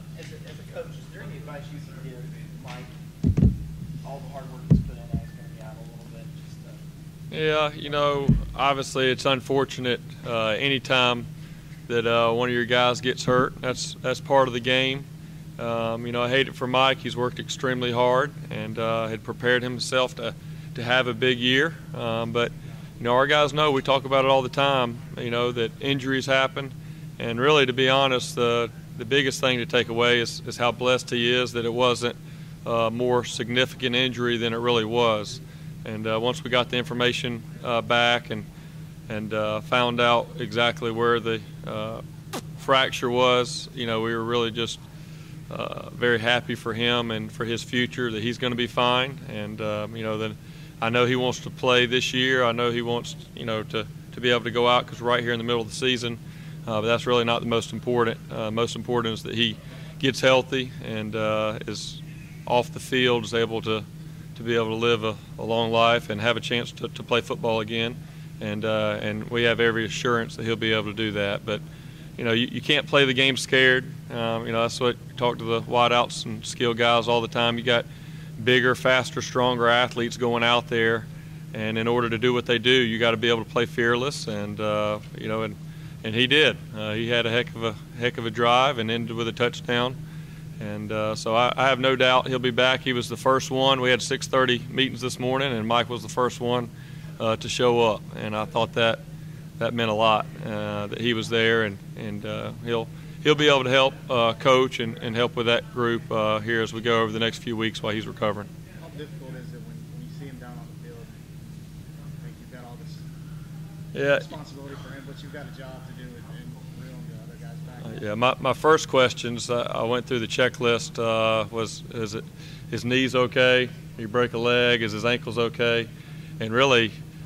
As a, as a coach, is there any advice you can give Mike? All the hard work he's put in, he's going to be out a little bit. Just, uh, Yeah, you know, obviously it's unfortunate uh, anytime that uh, one of your guys gets hurt. That's that's part of the game. Um, you know, I hate it for Mike. He's worked extremely hard and uh, had prepared himself to to have a big year. Um, but you know, our guys know we talk about it all the time. You know that injuries happen, and really, to be honest, the the biggest thing to take away is, is how blessed he is that it wasn't a more significant injury than it really was. And uh, once we got the information uh, back and and uh, found out exactly where the uh, fracture was, you know, we were really just uh, very happy for him and for his future that he's going to be fine. And um, you know that I know he wants to play this year. I know he wants you know to to be able to go out because right here in the middle of the season. Uh, but that's really not the most important. Uh, most important is that he gets healthy and uh, is off the field, is able to to be able to live a, a long life and have a chance to, to play football again. And and we have every assurance that he'll be able to do that. But you know, you, you can't play the game scared. Um, you know, that's what talk to the wideouts and skill guys all the time. You got bigger, faster, stronger athletes going out there, and in order to do what they do, you got to be able to play fearless. And uh, you know, and and he did. Uh, he had a heck of a heck of a drive and ended with a touchdown. And uh, so I, I, have no doubt he'll be back. He was the first one. We had 6:30 meetings this morning, and Mike was the first one uh, to show up. And I thought that that meant a lot uh, that he was there, and and uh, he'll he'll be able to help uh, coach and, and help with that group here as we go over the next few weeks while he's recovering. How difficult is it when, when you see him down on the field? I think you've got all this yeah. responsibility for him, but you've got a job to do and, and reeling the other guys back. Uh, yeah, my, my first questions, uh, I went through the checklist, uh, was is it his knees okay? He break a leg? Is his ankles okay? And really,